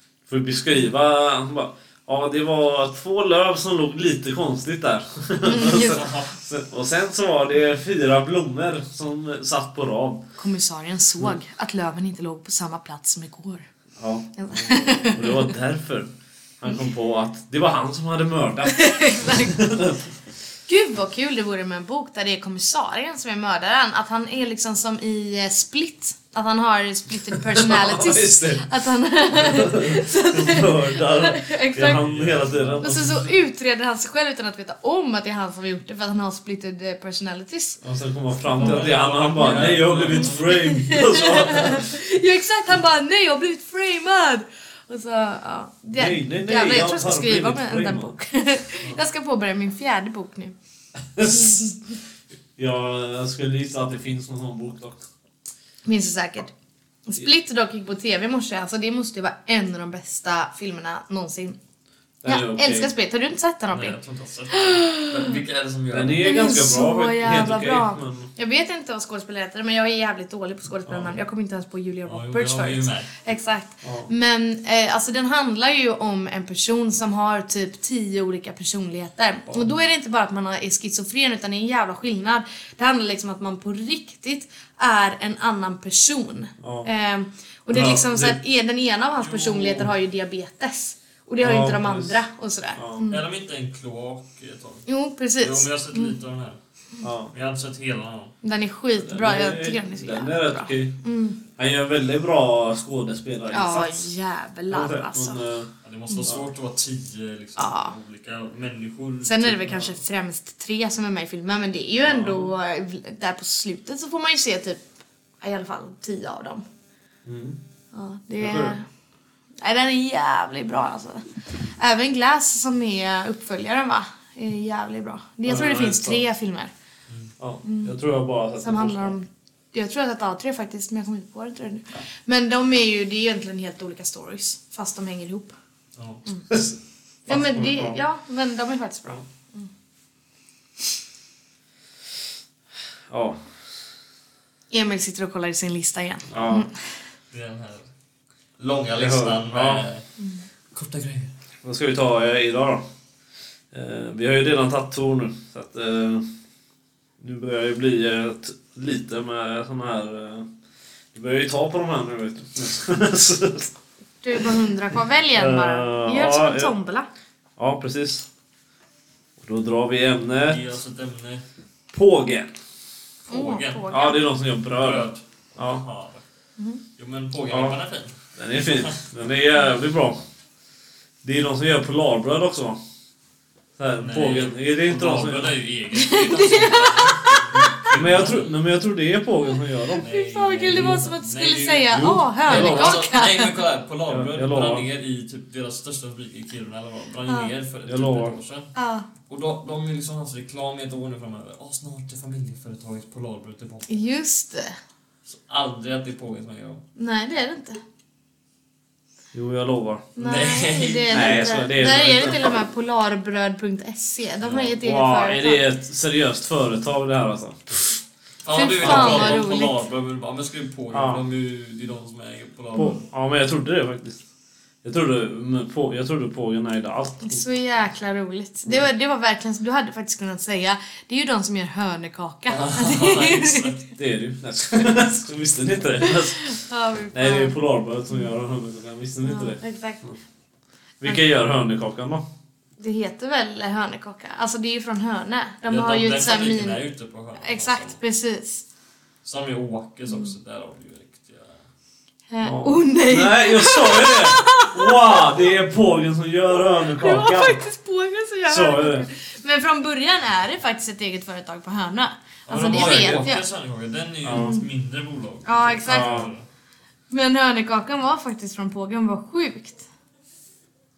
Får beskriva... Han bara, ja, det var två löv som låg lite konstigt där. Mm, och, sen, sen- och sen så var det fyra blommor som satt på rad. Kommissarien såg att löven inte låg på samma plats som igår. Ja. Och det var därför han kom på att det var han som hade mördat. Gud vad kul det vore med en bok där det är kommissarien som är mördaren. Att han är liksom som i eh, Split. Att han har splitted Ja, just personalities. det. att han... Mördar. Det är Exakt. han hela tiden. Och sen så utreder han sig själv utan att veta om att det är han som har gjort det för att han har splitted eh, personalities. Och sen kom han fram till att det är han och han bara nej jag har blivit framed. Och så, Ja exakt, han bara nej jag har blivit framad! Och så, ja. Det, Nej, nej, nej, jävlar, jag, jag tror jag ska har skriva blivit med en framad. bok. jag ska påbörja min fjärde bok nu. Ja, jag skulle gissa att det finns någon sån bok dock. Minns det säkert. Split dock gick på tv i morse, alltså det måste ju vara en av de bästa filmerna någonsin. Den är jag okej. älskar Split, har du inte sett den Nej, Robin? jag tror inte jag har sett det. Men Vilka är det som gör Den det? är Den är ganska så bra. faktiskt. Helt jävla okej. bra. Men... Jag vet inte vad skådespelare heter men jag är jävligt dålig på skådespelarnamn. Jag kommer inte ens på Julia Ja, jo, Roberts jag är ju förut. med. Exakt. Ja. Men eh, alltså den handlar ju om en person som har typ tio olika personligheter. Och då är det inte bara att man är schizofren utan det är en jävla skillnad. Det handlar liksom om att man på riktigt är en annan person. Ja. Eh, och det är Ja, liksom så det- att en- den ena av hans personligheter har ju diabetes. Och det har ju Ja, inte de precis. andra och sådär. Mm. Ja. Är de inte en kloak ett tag? Jo, Jo, men precis. jag har sett lite av den här. Ja. Men jag har inte sett hela den. Den är skitbra. Jag tycker den är så Den jävla är rätt bra. Mm. okej. Han gör en väldigt bra skådespelarinsats. Ja, jävlar alltså. Men, eh, Ja, det måste vara svårt att vara tio liksom, Mm. Ja. olika människor. Sen är det väl Typ, kanske främst tre som är med i filmen men det är ju ändå eh, där på slutet så får man ju se typ i alla fall tio av dem. mm. Ja, det Jag tror är... det. Nej, den är jävligt bra alltså. Även Glass som är uppföljaren va? Är jävligt bra. Det- Jag tror Ja, det finns just det. tre filmer ja. Jag tror jag bara har sett Mm. som den handlar första. om jag tror att alla tre faktiskt, men jag kommer inte på det tror jag nu. Men de är ju, det är ju egentligen helt olika stories, fast de hänger ihop. Ja. Mm. Ja men, det, Mm. ja, men de är faktiskt bra. Ja. Emil sitter och kollar i sin lista igen. ja. Det är den här långa Jag listan hör, ja. med Mm. korta grejer. Vad ska vi ta eh, idag då? Eh, vi har ju redan tagit Tor nu. Så att, eh, nu börjar jag ju bli eh, t- lite med sån här... Eh, du börjar ju ta på de här nu vet du. Så- Du är på 100 kvar, välj en bara. Eh, Gör som ja, en eh. tombola. ja, precis. Och då drar vi Ge ämnet oss ett ämne. pågen. Pågen. Åh, Ja, det är de som gör bröd. Bröd. Ja, Jaha. Mm. Jo men pågen Ja. ja. är fin. den är fin. Den är jävligt bra. Det är de som gör polarbröd också va? Så här, Nej. pågen. Är det inte de som... Naveln är ju egen. Det är de som- Men jag, tror, nej, men jag tror det är pågen som gör dem. Fy fan Gud, det var som att du skulle Nej, säga jo. åh, Nej, alltså, hönökaka. Nej men kolla här, Jag- Polarbröd jag lovar. brann ner i typ deras största fabrik i Kiruna eller vad, brann Ja. ner för typ ett Jag lovar. år sedan. Ja. Och då, de vill liksom ha alltså reklam i ett år nu framöver. Åh, snart är familjeföretaget Polarbröd tillbaka. Just det. Så aldrig att det påminner mig om. Nej, det är det inte. Jo, jag lovar. Nej, det är det Nej, inte. så det är det Där är inte. det till och med polarbröd.se. E. De har ju ett eget Wow, är det företag. ett seriöst företag det här alltså? Ja, Fy du vet fan, att vad de roligt. Polarbröd vill bara, men ska ju på Ja. de är ju, det är de som äger På, Polarbröd. ja, men jag trodde det faktiskt. Jag trodde, men på, jag trodde pågen ägde allt. Så jäkla roligt. Det var, det var verkligen så. Du hade faktiskt kunnat säga. Det är ju de som gör hönekaka. Ja, exakt. Det är det ju. Nej, jag skojar. Visste ni inte det? Ja, fy fan. Nej, det är Polarbröd som gör hönekakan. Visste ni inte det? Ja, exakt. Vilka gör hönekakan då? Det heter väl hönekaka? Alltså det är ju från hönor. De Ja, har ju den ett sånt här fabriken är min... ute på sjön. Exakt, Mm. precis. Sen har vi Åkes också, där har vi ju riktiga... Hö- Ja. Oh nej! Nej, jag sa ju det! Wow, det är pågen som gör Det var hönekakan. faktiskt pågen som gör Sa jag hönekaka. det? Men från början är det faktiskt ett eget företag på Hönö. Alltså ja, de det har ju vet jag. Åkes hönökaka, den är ju Ja. ett mindre bolag. Ja, exakt. Ja. Men hönekakan var faktiskt från pågen, vad sjukt.